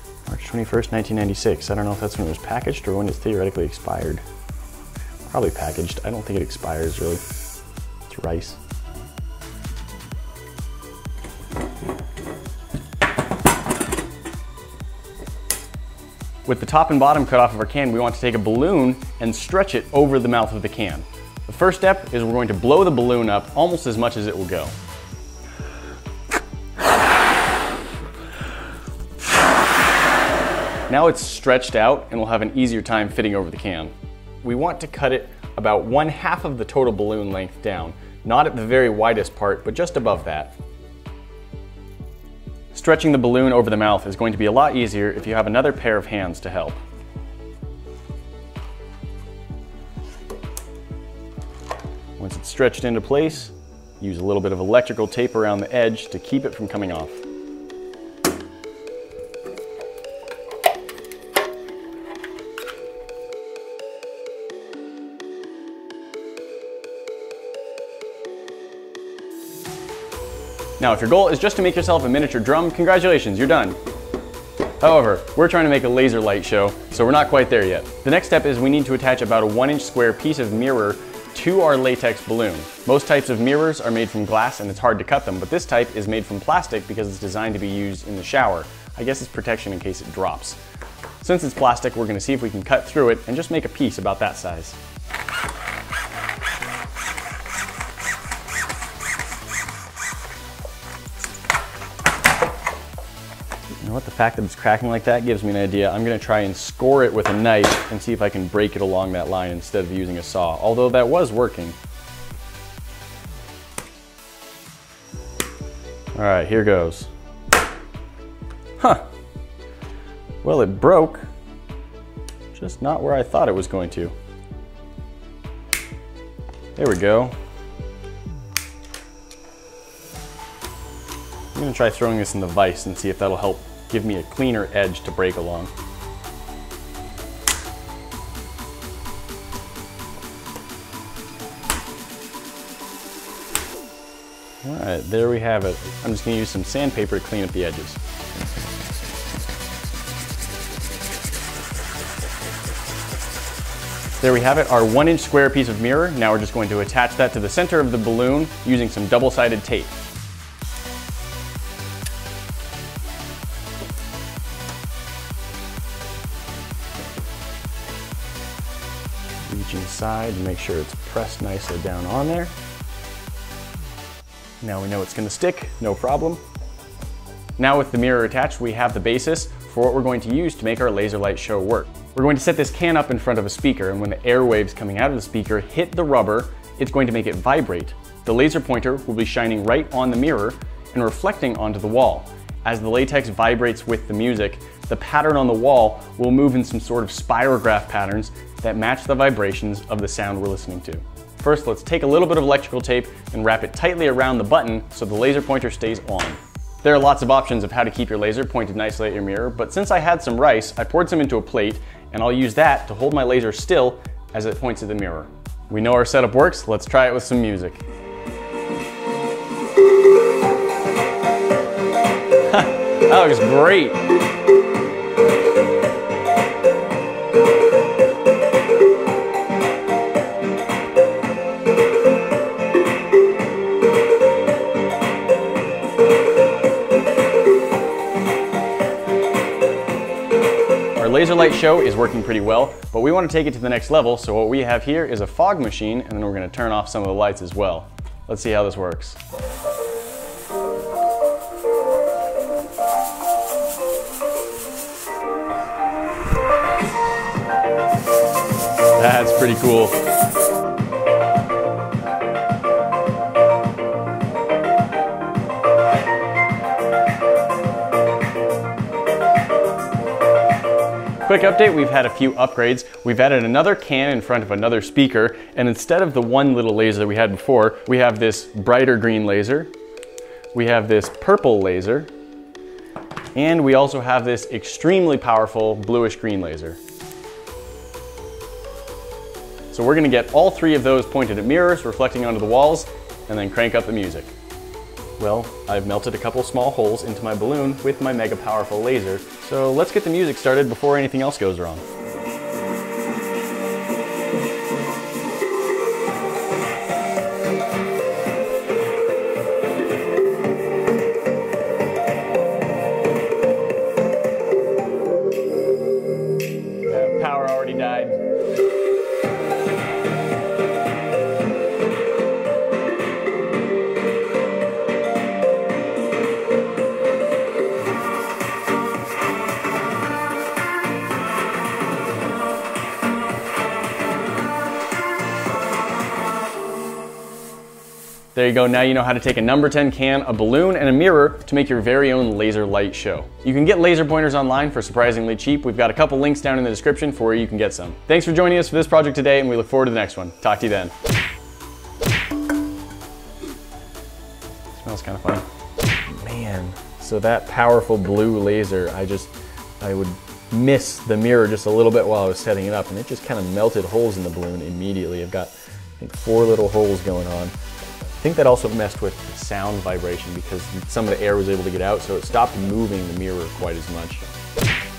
March 21st, 1996. I don't know if that's when it was packaged or when it theoretically expired. Probably packaged. I don't think it expires really. It's rice. With the top and bottom cut off of our can, we want to take a balloon and stretch it over the mouth of the can. The first step is we're going to blow the balloon up almost as much as it will go. Now it's stretched out and we'll have an easier time fitting over the can. We want to cut it about one half of the total balloon length down, not at the very widest part, but just above that. Stretching the balloon over the mouth is going to be a lot easier if you have another pair of hands to help. Once it's stretched into place, use a little bit of electrical tape around the edge to keep it from coming off. Now, if your goal is just to make yourself a miniature drum, congratulations, you're done. However, we're trying to make a laser light show, so we're not quite there yet. The next step is we need to attach about a one inch square piece of mirror to our latex balloon. Most types of mirrors are made from glass and it's hard to cut them, but this type is made from plastic because it's designed to be used in the shower. I guess it's protection in case it drops. Since it's plastic, we're gonna see if we can cut through it and just make a piece about that size. Know what, the fact that it's cracking like that gives me an idea. I'm gonna try and score it with a knife and see if I can break it along that line instead of using a saw, although that was working. All right, here goes. Huh. Well, it broke, just not where I thought it was going to. There we go. I'm gonna try throwing this in the vise and see if that'll help give me a cleaner edge to break along. All right, there we have it. I'm just gonna use some sandpaper to clean up the edges. There we have it, our one inch square piece of mirror. Now we're just going to attach that to the center of the balloon using some double-sided tape. Reach inside make sure it's pressed nicely down on there. Now we know it's gonna stick, no problem. Now with the mirror attached, we have the basis for what we're going to use to make our laser light show work. We're going to set this can up in front of a speaker and when the air waves coming out of the speaker hit the rubber, it's going to make it vibrate. The laser pointer will be shining right on the mirror and reflecting onto the wall. As the latex vibrates with the music, the pattern on the wall will move in some sort of spirograph patterns that match the vibrations of the sound we're listening to. First, let's take a little bit of electrical tape and wrap it tightly around the button so the laser pointer stays on. There are lots of options of how to keep your laser pointed nicely at your mirror, but since I had some rice, I poured some into a plate and I'll use that to hold my laser still as it points at the mirror. We know our setup works, let's try it with some music. Looks great. Our laser light show is working pretty well, but we want to take it to the next level, so what we have here is a fog machine, and then we're going to turn off some of the lights as well. Let's see how this works. That's pretty cool. Quick update, we've had a few upgrades. We've added another can in front of another speaker, and instead of the one little laser that we had before, we have this brighter green laser, we have this purple laser, and we also have this extremely powerful bluish green laser. So we're gonna get all three of those pointed at mirrors, reflecting onto the walls, and then crank up the music. Well, I've melted a couple small holes into my balloon with my mega powerful laser, so let's get the music started before anything else goes wrong. There you go, now you know how to take a number 10 can, a balloon, and a mirror to make your very own laser light show. You can get laser pointers online for surprisingly cheap. We've got a couple links down in the description for where you can get some. Thanks for joining us for this project today, and we look forward to the next one. Talk to you then. Smells kind of funny. Man, so that powerful blue laser, I just, I would miss the mirror just a little bit while I was setting it up, and it just kind of melted holes in the balloon immediately. I've got, I think, four little holes going on. I think that also messed with sound vibration because some of the air was able to get out, so it stopped moving the mirror quite as much.